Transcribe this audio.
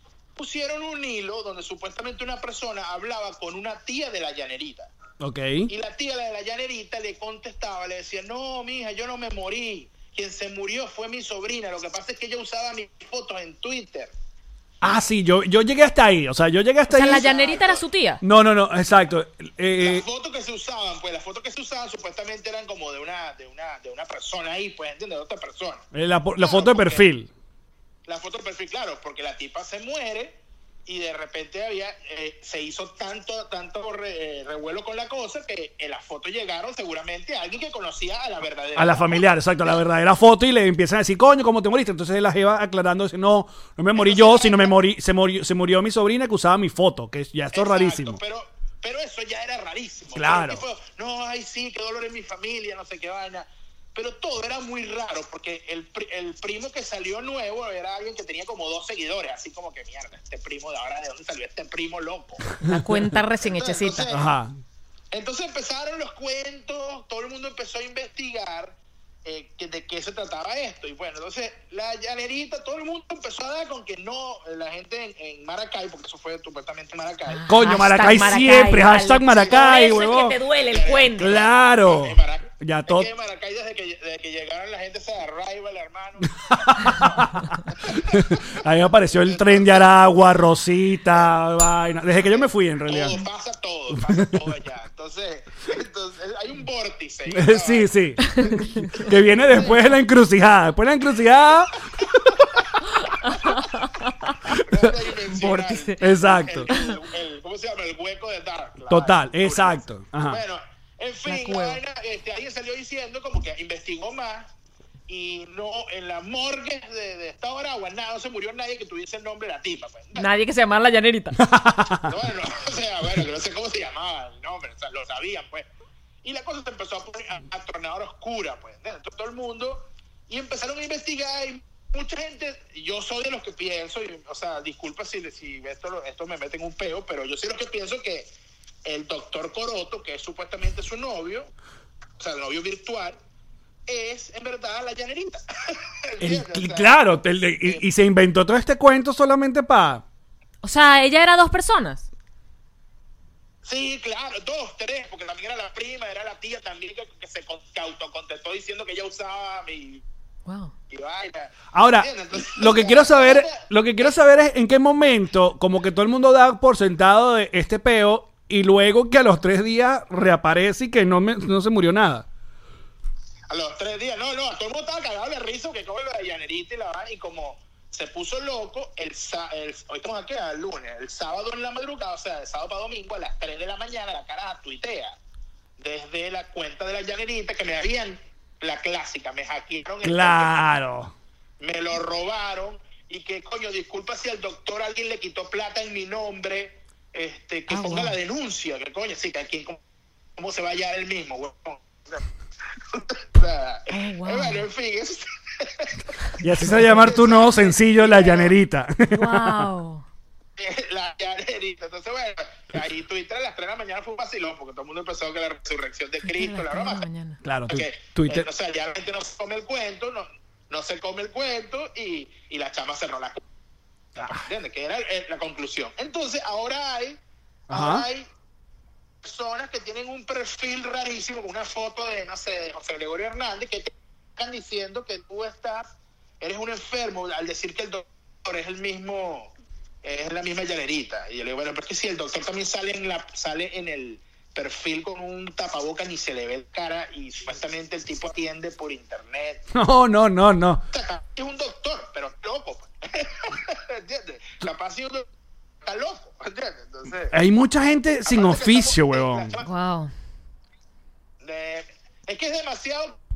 pusieron un hilo donde supuestamente una persona hablaba con una tía de la llanerita. Ok. Y la tía, la de la llanerita, le contestaba, le decía, no, mija, yo no me morí. Quien se murió fue mi sobrina. Lo que pasa es que ella usaba mis fotos en Twitter. Ah, sí. Yo, yo llegué hasta ahí. O sea, yo llegué hasta O sea, la ahí. llanerita era su tía. No, no, no. Exacto. Eh, Las fotos que se usaban, pues las fotos que se usaban supuestamente eran como de una, de una, de una persona ahí, pues, ¿entiendes? De otra persona. eh, la, la foto de porque- perfil. La foto de perfil, claro, porque la tipa se muere y de repente había, eh, se hizo tanto, tanto re- eh, revuelo con la cosa que en las fotos llegaron seguramente a alguien que conocía a la verdadera. A la familiar, exacto, a la verdadera foto y le empiezan a decir, coño, ¿cómo te moriste? Entonces la jeva aclarando, dice, no, no me morí yo, sino me morí, se murió, se murió mi sobrina que usaba mi foto, que ya esto es Exacto, rarísimo. Pero, pero eso ya era rarísimo. Claro. Pero tipo, no, ay, sí, qué dolor en mi familia, no sé qué vaina. Pero todo era muy raro porque el, pri- el primo que salió nuevo era alguien que tenía como dos seguidores, así como que mierda, este primo de ahora, ¿de dónde salió este primo loco? La cuenta recién Entonces, hechecita. entonces, Ajá. entonces empezaron los cuentos, todo el mundo empezó a investigar eh, que- de qué se trataba esto. Y bueno, entonces la llanerita, todo el mundo empezó a dar con que no, la gente en, en Maracay, porque eso fue supuestamente en Maracay. Coño, Hashtag Maracay siempre, vale. hashtag Maracay, Por eso es huevón. que te duele el cuento. Claro. En Maracay. Ya Es todo. que en Maracay, desde que, desde que llegaron la gente se de Rival, hermano. Ahí apareció el tren de Aragua, Rosita, vaina. Desde que yo me fui, en realidad. todo pasa todo, pasa todo allá. Entonces, entonces hay un vórtice. ahí, ¿sabes? Sí, sí. Que viene después de la encrucijada. Después de la encrucijada. Una dimensional. Vórtice. Exacto. El- el- el- ¿Cómo se llama? El hueco de Dark. la Total, vaina. exacto. Ajá. Bueno, en fin, La cueva. la vaina, este, alguien salió diciendo como que investigó más y no en la morgue de, de Estado de Aragua nada, no se murió nadie que tuviese el nombre de la tipa. pues. Nadie que se llamara la llanerita. Bueno, o sea, bueno, que no sé cómo se llamaba el nombre, o sea, lo sabían, pues. Y la cosa se empezó a poner a, a tornar oscura, pues, ¿entiendes? Entonces, todo el mundo, y empezaron a investigar, y mucha gente, yo soy de los que pienso, y, o sea, disculpa si, si esto, lo- esto me mete en un peo, pero yo soy de los que pienso que el doctor Coroto, que es supuestamente su novio, o sea, el novio virtual, es en verdad la llanerita. El- ¿Entiendes? O sea, claro, el de- y, y se inventó todo este cuento solamente para. O sea, ella era dos personas. Sí, claro, dos, tres, porque también era la prima, era la tía también que, que se con- que autocontestó diciendo que ella usaba mi, Wow. mi vaina. Ahora, ¿Entiendes? Entonces, lo que o sea, quiero saber, o sea, lo que quiero saber es en qué momento, como que todo el mundo da por sentado de este peo, y luego que a los tres días reaparece y que no, me- no se murió nada. A los tres días, no, no, todo el mundo estaba cagado de risa que como la llanerita y la vaina, y como se puso loco, el, sa- el- hoy estamos aquí al lunes, el sábado en la madrugada, o sea, de sábado para domingo a las 3 de la mañana, la cara tuitea desde la cuenta de la llanerita que me habían la clásica, me hackearon. el Claro. me lo robaron y que coño, disculpa si al doctor alguien le quitó plata en mi nombre, este, que Ah, ponga wow. la denuncia, que coño, sí, que aquí cómo, cómo se va a hallar el mismo, huevón. O sea, eh, Oh, wow. Bueno, en fin, eso Y así se va a llamar tu nuevo sencillo, La Llanerita. ¡Wow! es la llanerita. Entonces, bueno, ahí Twitter a las 3 de la mañana fue un vacilón, porque todo el mundo empezó que la resurrección de Cristo, la broma. mañana. Claro, tu- Porque, Twitter. eh, o sea, ya la gente no se come el cuento, no, no se come el cuento y, y la chama cerró la cuenta. ¿Entiendes? Que era eh, la conclusión. Entonces, ahora hay, Ajá. ahora hay personas que tienen un perfil rarísimo con una foto de, no sé, de José Gregorio Hernández que te están diciendo que tú estás, eres un enfermo al decir que el doctor es el mismo, es la misma llanerita. Y yo le digo, bueno, pero es que si el doctor también sale en, la, sale en el perfil con un tapaboca ni se le ve el cara y supuestamente el tipo atiende por internet. No, no, no, no. Es un doctor, pero es loco. pues. ¿Entiendes? Capaz si un doctor está loco. ¿Entiendes? Entonces... Hay mucha gente sin Aparte que oficio, estamos- huevón. la chama- ¡Wow! de- es que es demasiado.